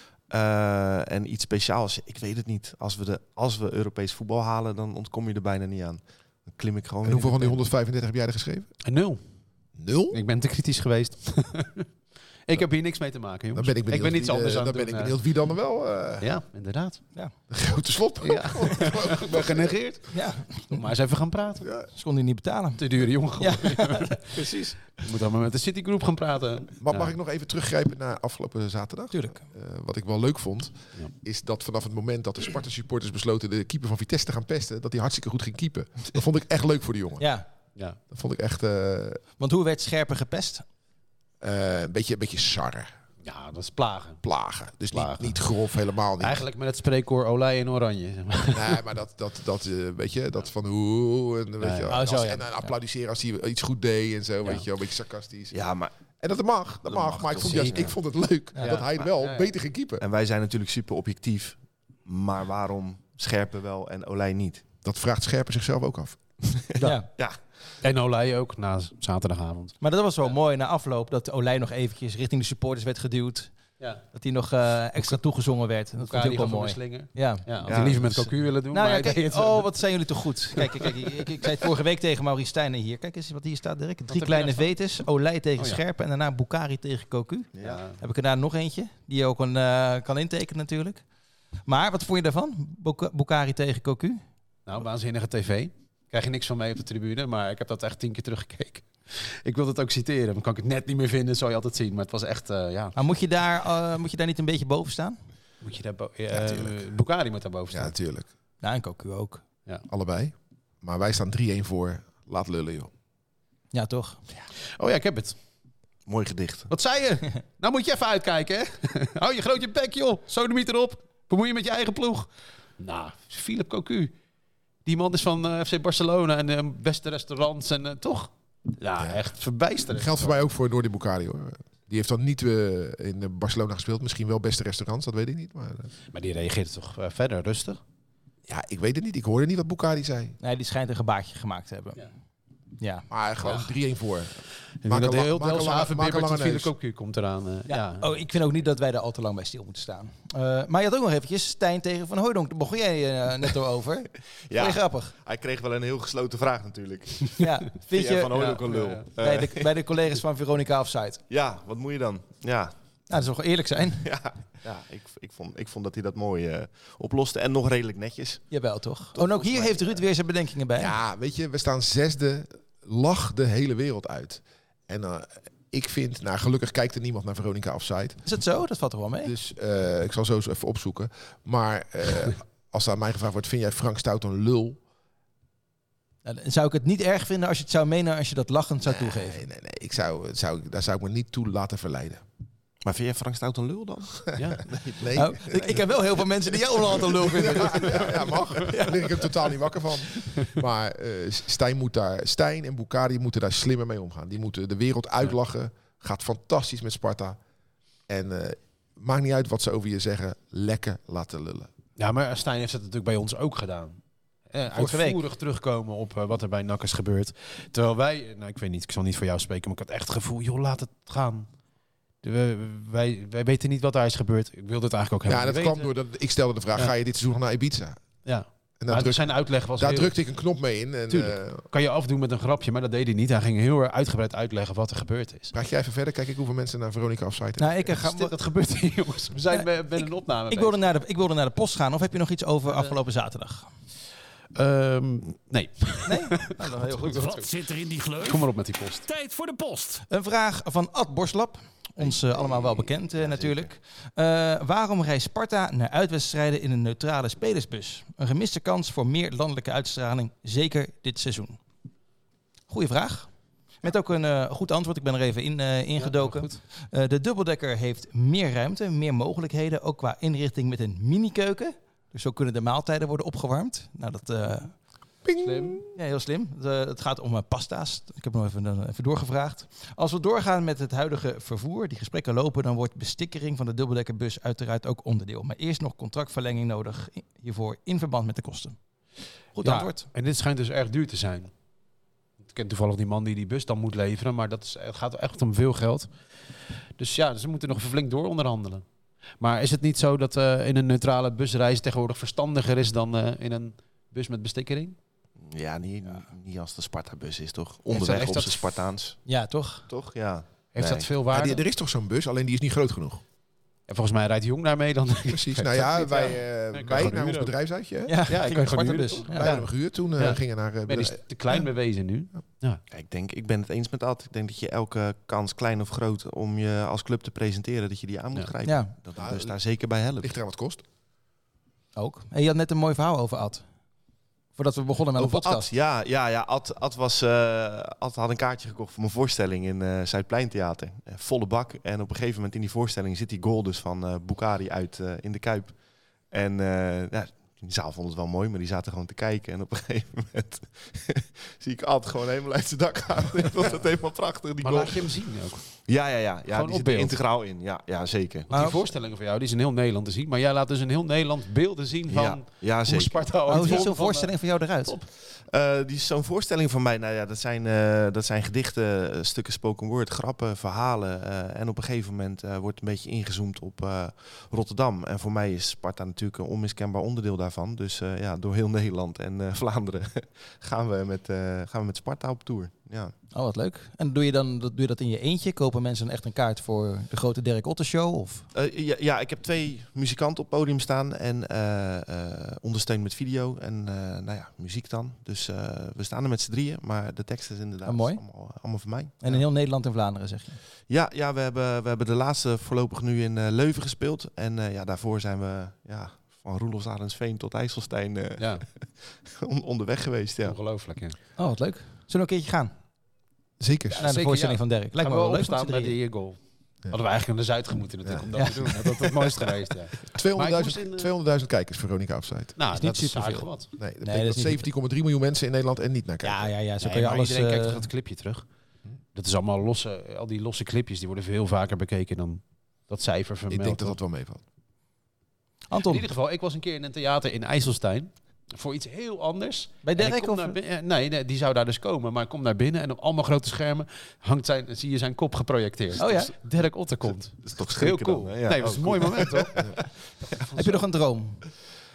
Eh, en iets speciaals, ik weet het niet. Als we, de, als we Europees voetbal halen, dan ontkom je er bijna niet aan. Dan klim ik gewoon En weer hoeveel van die in de 135 heb jij er geschreven? Een nul. Nul? Ik ben te kritisch geweest. ik heb hier niks mee te maken, Dan jongens. ben ik benieuwd, ben iets wie, eh, anders aan dan ben het ik doen, benieuwd wie dan er wel eh, Ja, inderdaad. de grote slot. Ja. ik ben genegeerd. Ja, Maar eens even gaan praten. ze konden niet betalen. Te dure jongen. Ja. Precies. Je moet dan maar met de Citigroup gaan praten. Maar mag Ja. ik nog even teruggrijpen naar afgelopen zaterdag? Tuurlijk. Eh, wat ik wel leuk vond, Ja. is dat vanaf het moment dat de Sparta-supporters besloten de keeper van Vitesse te gaan pesten, dat hij hartstikke goed ging keepen. Dat vond ik echt leuk voor die jongen. Ja, Ja. Dat vond ik echt eh, eh, want hoe werd Scherpen gepest? een beetje, een beetje sarre, ja, dat is plagen. plagen. Dus Plagen. Niet, niet grof, helemaal niet. Eigenlijk met het spreekkoor olij en oranje. zeg maar. Nee, maar dat, dat, dat eh, weet je, dat van hoe, en, weet Nee. je, Oh, en als- zo, ja. en dan applaudisseren als hij iets goed deed en zo, weet je wel, een beetje sarcastisch. Ja, maar En dat mag, dat, mag, maar ik toch vond, juist, zeker. ik vond het leuk dat hij Maar- wel ja, ja. beter ging keepen. En wij zijn natuurlijk super objectief. Maar waarom Scherpen wel en Olij niet? Dat vraagt Scherpen zichzelf ook af. Ja. En olij ook na z- zaterdagavond. Maar dat was wel mooi na afloop dat Olij nog eventjes richting de supporters werd geduwd. Ja. Dat hij nog eh, extra toegezongen werd. Dat vond ik ook wel mooi. Slinger. Ja. Ja, had Ja, hij liever dat met is- cocu willen doen. Nou maar ja, hij deed kijk, het zo. oh, wat zijn jullie toch goed. Kijk, kijk, kijk ik, ik zei het vorige week tegen Maurice Stijn hier. Kijk eens wat hier staat, Dirk. heb Drie je kleine daar staan? vetes. Olij tegen Oh, ja. Scherpen en daarna Bukari tegen Cocu. Ja. Heb ik er daar nog eentje, die je ook een, eh, kan intekenen natuurlijk. Maar wat vond je daarvan? Buk- Bukari tegen Cocu? Nou, waanzinnige tv. Krijg je niks van mee op de tribune, maar ik heb dat echt tien keer teruggekeken. Ik wil dat ook citeren, dan kan ik het net niet meer vinden, zou je altijd zien. Maar het was echt, eh, ja, Maar moet je, daar, eh, moet je daar niet een beetje boven staan? moet je daar bo- tuurlijk. eh, Bukari moet daar boven Ja, staan. natuurlijk. Ja, Nou, en Cocu ook. Allebei. Maar wij staan 3-1 voor. Laat lullen, joh. Ja, toch? Oh ja, ik heb het. Mooi gedicht. Wat zei je? nou moet je even uitkijken, hè? Hou je groot je bek, joh. Sodemiet erop. Bemoei je met je eigen ploeg. Nou, Philip Cocu. Die man is van eh, FC Barcelona en eh, beste restaurants en eh, toch? Ja, echt verbijsterend. Geldt voor mij ook voor Noordi Bukari, hoor. Die heeft dan niet eh, in eh, Barcelona gespeeld. Misschien wel beste restaurants, dat weet ik niet. Maar, eh, Maar die reageert toch eh, verder rustig? ja, ik weet het niet. Ik hoorde niet wat Bukari zei. Nee, die schijnt een gebaartje gemaakt te hebben. Ja. Ja. Maar gewoon 3-1 voor. Ik denk dat een la- heel maak een lange- Delfshaven maak een bibbert dat lange Philip neus. Cocu komt eraan. eh, Ja. ja. Oh, ik vind ook niet dat wij daar al te lang bij stil moeten staan. Eh, maar je had ook nog eventjes Stijn tegen Van Hooydonk. Daar begon jij eh, net al over. Ja. Ja, grappig. hij kreeg wel een heel gesloten vraag natuurlijk. Ja, vind je... Ja, van Hooydonk ja, een lul. ja, ja. Eh, bij, de, bij de collega's van Veronica Offside. ja, wat moet je dan? Ja, Nou, dat is wel eerlijk zijn. ja, ja ik, ik, vond, ik vond dat hij dat mooi eh, oploste. En nog redelijk netjes. Jawel, toch? Oh, en ook hier heeft Ruud weer zijn bedenkingen bij. Ja, weet je, we staan zesde. Lach de hele wereld uit. En eh, ik vind, nou gelukkig kijkt er niemand naar Veronica Offside. Is dat zo? Dat valt er wel mee. Dus eh, ik zal zo eens even opzoeken. Maar eh, als er aan mij gevraagd wordt, vind jij Frank Stout een lul? Nou, dan zou ik het niet erg vinden als je het zou menen als je dat lachend zou toegeven. Nee, nee, nee. Ik zou, zou, daar zou ik me niet toe laten verleiden. Maar vind jij Frank Stout een lul dan? Ja. Nee, Nou, ik, ik heb wel heel veel mensen die jou onderhand een lul vinden. ja, mag. Daar lig ik hem totaal niet wakker van. Maar eh, Stijn, moet daar, Stijn en Bukari moeten daar slimmer mee omgaan. Die moeten de wereld uitlachen. Gaat fantastisch met Sparta. En eh, maakt niet uit wat ze over je zeggen. Lekker laten lullen. ja, maar Stijn heeft dat natuurlijk bij ons ook gedaan. Eh, uitvoerig terugkomen op eh, wat er bij NAC is gebeurd. Terwijl wij, eh, nou ik weet niet, ik zal niet voor jou spreken, maar ik had echt het gevoel, joh, laat het gaan. De- we- wij, wij weten niet wat daar is gebeurd. Ik wilde het eigenlijk ook Ja, helemaal dat niet kwam weten. doordat ik stelde de vraag, Ja. ga je dit seizoen nog naar Ibiza? Ja. En daar, Maar druk, zijn uitleg was daar heel- drukte ik een knop mee in. En, Tuurlijk. eh, kan je afdoen met een grapje, maar dat deed hij niet. Hij ging heel erg uitgebreid uitleggen wat er gebeurd is. praat jij even verder? Kijk ik hoeveel mensen naar Veronica Offside Nou, ik, eh, Dat, ga, is dit- dat gebeurt hier, jongens. We zijn Ja, bij, bij een opname. ik, wilde naar de, ik wilde naar de post gaan. Of heb je nog iets over afgelopen zaterdag? bezig. Ehm, nee, heel goed. Wat? Wat zit er in die gleuf? kom maar op met die post. Tijd voor de post. Een vraag van Ad Borslap. Ons eh, allemaal wel bekend eh, natuurlijk. Eh, waarom reist Sparta naar uitwedstrijden in een neutrale spelersbus? Een gemiste kans voor meer landelijke uitstraling, zeker dit seizoen. Goeie vraag. Met ook een eh, goed antwoord. Ik ben er even in, eh, ingedoken. Eh, de dubbeldekker heeft meer ruimte, meer mogelijkheden. Ook qua inrichting met een mini-keuken. Dus zo kunnen de maaltijden worden opgewarmd. Nou, dat eh, Slim. ja, heel slim. De- het gaat om eh, pasta's. Ik heb nog even, eh, even doorgevraagd. Als we doorgaan met het huidige vervoer, die gesprekken lopen, dan wordt bestikkering van de dubbeldekkerbus uiteraard ook onderdeel. Maar eerst nog contractverlenging nodig i- hiervoor in verband met de kosten. Goed Ja, antwoord. En dit schijnt dus erg duur te zijn. Ik ken toevallig die man die die bus dan moet leveren, maar dat is, het gaat echt om veel geld. Dus ja, ze moeten nog flink door onderhandelen. Maar is het niet zo dat eh, in een neutrale busreis tegenwoordig verstandiger is dan eh, in een bus met bestikkering? Ja, niet, niet als de Sparta-bus is toch? dat- Onderweg heeft op dat- zijn Spartaans. Ja, toch? Toch? Ja. Heeft Nee. dat veel Ja, waarde? die- er is toch zo'n bus, alleen die is niet groot genoeg. En volgens mij rijdt Jong daarmee dan. Precies. nou ja, wij, eh, Nee, kan wij gewoon naar ons huren. bedrijfsuitje. hè? Ja, kan je ik gewoon zwarte huren, bus. toch? Wij Ja. hebben hem gehuurd toen eh, Ja. gingen naar... eh, Nee, die bedrijf- is te klein bewezen nu. Ja, Ik, denk, ik ben het eens met Ad. Ik denk dat je elke kans, klein of groot, om je als club te presenteren, dat je die aan moet Ja. grijpen. Ja, Dat Nou, dus daar zeker bij helpt. Ligt eraan wat het kost. ook. En je had net een mooi verhaal over Ad. Voordat we begonnen met een Over Ad, podcast. ja, ja, ja Ad, Ad, was, eh, Ad had een kaartje gekocht voor mijn voorstelling in eh Zuidpleintheater. Eh, volle bak. En op een gegeven moment in die voorstelling zit die goal dus van eh Bukari uit eh, in de Kuip. En eh, ja, die zaal vond het wel mooi, maar die zaten gewoon te kijken. En op een gegeven moment zie ik Ad gewoon helemaal uit zijn dak gaan. Ik vond het helemaal prachtig, die Maar goal. laat je hem zien ook. Ja, ja, ja. ja Gewoon die op zit er beeld. integraal in. Ja, ja zeker. Want Maar- die voorstellingen van jou, die is in heel Nederland te zien. Maar jij laat dus in heel Nederland beelden zien van ja, ja, hoe zeker. Sparta ooit Oh, hoe ziet won zo'n van, eh, voorstelling van jou eruit? Top. Eh, die is zo'n voorstelling van mij. Nou ja, dat zijn, eh, dat zijn gedichten, eh, stukken spoken word, grappen, verhalen. eh, en op een gegeven moment eh, wordt een beetje ingezoomd op eh, Rotterdam. En voor mij is Sparta natuurlijk een onmiskenbaar onderdeel daarvan. Dus eh, ja, door heel Nederland en eh, Vlaanderen gaan, we met, eh, gaan we met Sparta op tour. Ja. Oh, wat leuk. En doe je, dan, dat- doe je dat in je eentje? Kopen mensen dan echt een kaart voor de grote Dirk Otter Show? Of? Eh, ja, ja, ik heb twee muzikanten op het podium staan en eh, eh, ondersteund met video en eh, nou ja, muziek dan. Dus eh, we staan er met z'n drieën, maar de tekst is inderdaad Ah, mooi. Allemaal, eh, allemaal van mij. En in heel Nederland en Vlaanderen, zeg je? Ja, ja we, hebben, we hebben de laatste voorlopig nu in eh, Leuven gespeeld en eh, ja, daarvoor zijn we ja, van Roelofs-Arendsveen tot IJsselstein eh, Ja, on- onderweg geweest. Ja. ongelooflijk. Ja. Oh, wat leuk. Zullen we een keertje gaan? Zeker. Naar de zeker, voorstelling ja. van Dirk. Lijkt Lijkt me me wel leuk. opstaan met z'n bij drieën. die goal. Hadden we eigenlijk naar de Zuid moeten natuurlijk om dat Ja. te doen. Dat was het mooiste geweest. Ja. 200.000 Maar ik moest in, eh, 200.000 kijkers, Veronica Offside. Nou, niet dat is superveel. aardig wat. Nee, dat is dat niet betekent dat 17,3 miljoen mensen in Nederland en niet naar kijken. Ja, ja, ja. Zo Nee, kan je maar alles... iedereen kijkt eh, toch dat clipje terug. Hm? Dat is allemaal losse, al die losse clipjes, die worden veel vaker bekeken dan dat cijfer vermeld. ik denk dat wordt. dat wel meevalt. In Anton, ieder geval, ik was een keer in een theater in IJsselstein. Voor iets heel anders. bij En ik Dirk kom of... naar bin- eh, nee, nee, die zou daar dus komen. Maar ik kom naar binnen en op allemaal grote schermen hangt zijn, zie je zijn kop geprojecteerd. Oh ja? Dus Dirk Otter komt. Dat is toch Heel schrikken cool. dan, hè? Ja. nee, dat was een mooi moment toch? Heb je nog een droom? Oh.